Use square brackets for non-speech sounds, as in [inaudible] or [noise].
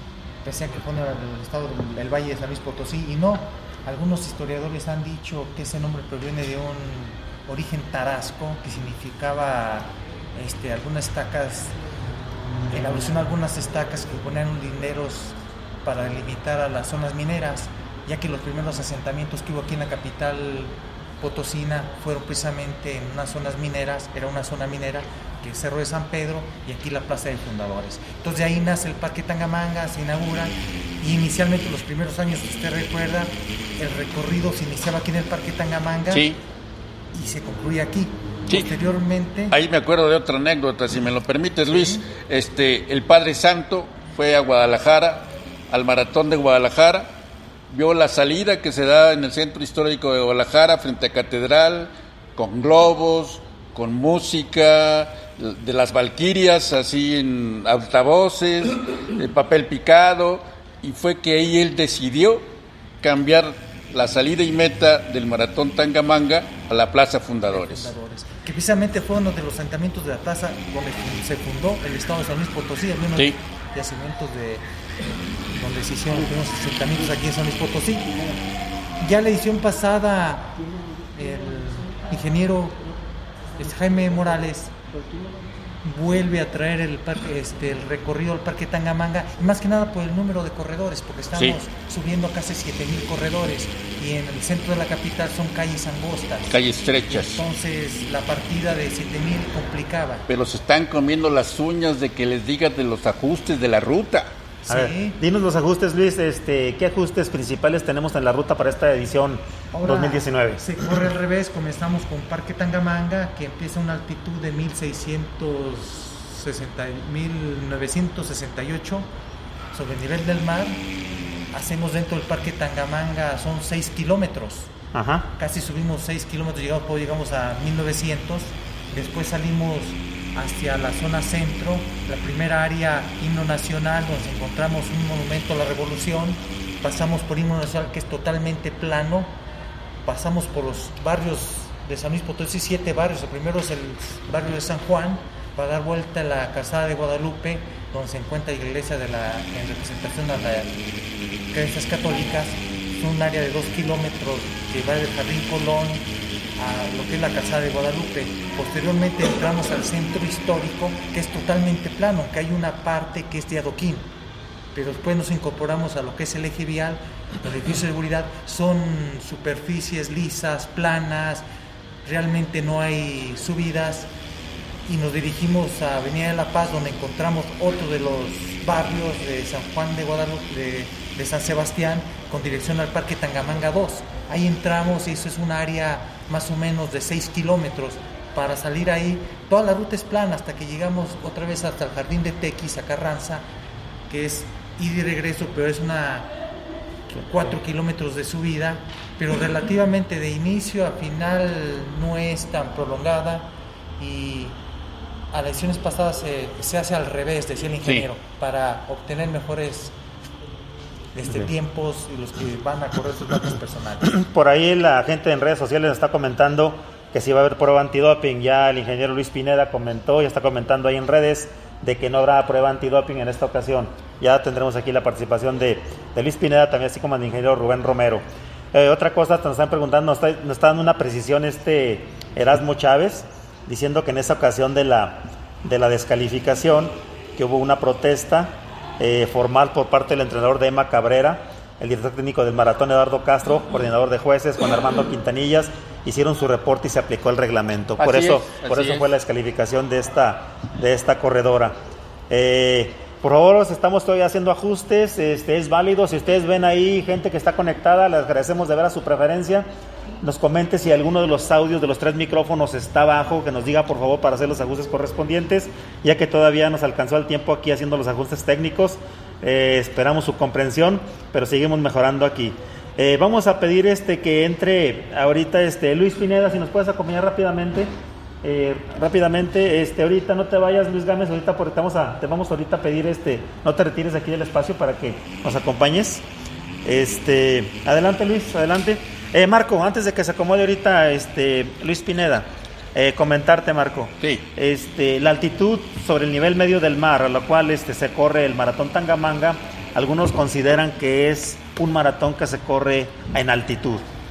decían que fue el estado del Valle de San Luis Potosí y no. Algunos historiadores han dicho que ese nombre proviene de un origen tarasco que significaba este, algunas estacas, en alusión a algunas estacas que ponían linderos para delimitar a las zonas mineras ya que los primeros asentamientos que hubo aquí en la capital potosina fueron precisamente en unas zonas mineras, era una zona minera, que es Cerro de San Pedro y aquí la Plaza de Fundadores. Entonces de ahí nace el Parque Tangamanga, se inaugura y inicialmente los primeros años, si usted recuerda, el recorrido se iniciaba aquí en el Parque Tangamanga Sí, y se concluye aquí. Sí. Posteriormente, ahí me acuerdo de otra anécdota, si me lo permites, Luis. Este, el Padre Santo fue a Guadalajara, al maratón de Guadalajara, vio la salida que se da en el centro histórico de Guadalajara frente a Catedral, con globos, con música, de las Valquirias, así en altavoces, el papel picado, y fue que ahí él decidió cambiar la salida y meta del maratón Tangamanga a la Plaza Fundadores. fundadores, que precisamente fue uno de los asentamientos de la plaza donde se fundó el estado de San Luis Potosí, algunos Sí. yacimientos de donde se hicieron unos asentamientos aquí en San Luis Potosí. Ya la edición pasada, el ingeniero este, Jaime Morales vuelve a traer el parque, este, el recorrido al parque Tangamanga, y más que nada por el número de corredores, porque estamos Sí. subiendo casi 7000 corredores y en el centro de la capital son calles angostas. Calles estrechas. Entonces la partida de 7000 complicaba. pero se están comiendo las uñas de que les digas de los ajustes de la ruta. A Sí. ver, dinos los ajustes, Luis. Este, ¿Qué ajustes principales tenemos en la ruta para esta edición Ahora 2019? Se corre al revés, comenzamos con Parque Tangamanga, que empieza a una altitud de 1660, 1968 sobre el nivel del mar. Hacemos dentro del Parque Tangamanga, son 6 kilómetros. Ajá. casi subimos 6 kilómetros, llegamos, pues, llegamos a 1900, después salimos hacia la zona centro, la primera área himno nacional, donde encontramos un monumento a la revolución, pasamos por himno nacional que es totalmente plano, pasamos por los barrios de San Luis Potosí, siete barrios, el primero es el barrio de San Juan, para dar vuelta a la calzada de Guadalupe, donde se encuentra la iglesia de la, en representación a las creencias católicas, es un área de dos kilómetros que va del Jardín Colón a lo que es la calzada de Guadalupe. Posteriormente entramos al centro histórico, que es totalmente plano, que hay una parte que es de adoquín pero después nos incorporamos a lo que es el eje vial, los edificios de seguridad son superficies lisas, planas, realmente no hay subidas y nos dirigimos a Avenida de la Paz donde encontramos otro de los barrios de San Juan de Guadalupe, de, San Sebastián, con dirección al Parque Tangamanga 2. Ahí entramos y eso es un área más o menos de 6 kilómetros. Para salir ahí, toda la ruta es plana hasta que llegamos otra vez hasta el Jardín de Tequis, a Carranza, que es ida y regreso, pero es una 4 kilómetros de subida, pero relativamente de inicio a final no es tan prolongada y a las pasadas se, se hace al revés, decía el ingeniero, para obtener mejores este, tiempos y los que van a correr sus datos personales. [clears throat] Por ahí la gente en redes sociales está comentando que si va a haber prueba antidoping. Ya el ingeniero Luis Pineda comentó, ya está comentando ahí en redes de que no habrá prueba antidoping en esta ocasión. Ya tendremos aquí la participación de, de Luis Pineda, también así como el ingeniero Rubén Romero. Eh, otra cosa, nos están preguntando, nos está, nos está dando una precisión este Erasmo Chávez, diciendo que en esa ocasión de la, de la descalificación, que hubo una protesta eh, formal por parte del entrenador de Emma Cabrera, el director técnico del maratón Eduardo Castro, coordinador de jueces Juan Armando Quintanillas, hicieron su reporte y se aplicó el reglamento. Por eso, es, por eso es. fue la descalificación de esta, de esta corredora. Eh, por favor, os estamos todavía haciendo ajustes, este, es válido. Si ustedes ven ahí gente que está conectada, les agradecemos de ver a su preferencia. Nos comente si alguno de los audios de los tres micrófonos está bajo, que nos diga por favor para hacer los ajustes correspondientes, ya que todavía nos alcanzó el tiempo aquí haciendo los ajustes técnicos. Eh, esperamos su comprensión, pero seguimos mejorando aquí. Eh, vamos a pedir este que entre ahorita este Luis Pineda, si nos puedes acompañar rápidamente. Eh, rápidamente, este, ahorita no te vayas, Luis Gámez, ahorita porque te vamos a, te vamos ahorita a pedir este, no te retires aquí del espacio para que nos acompañes. Este, adelante Luis, adelante. Eh, Marco, antes de que se acomode ahorita este, Luis Pineda, eh, comentarte Marco. Sí. Este, la altitud sobre el nivel medio del mar, a la cual este, se corre el maratón Tangamanga, algunos consideran que es un maratón que se corre en altitud.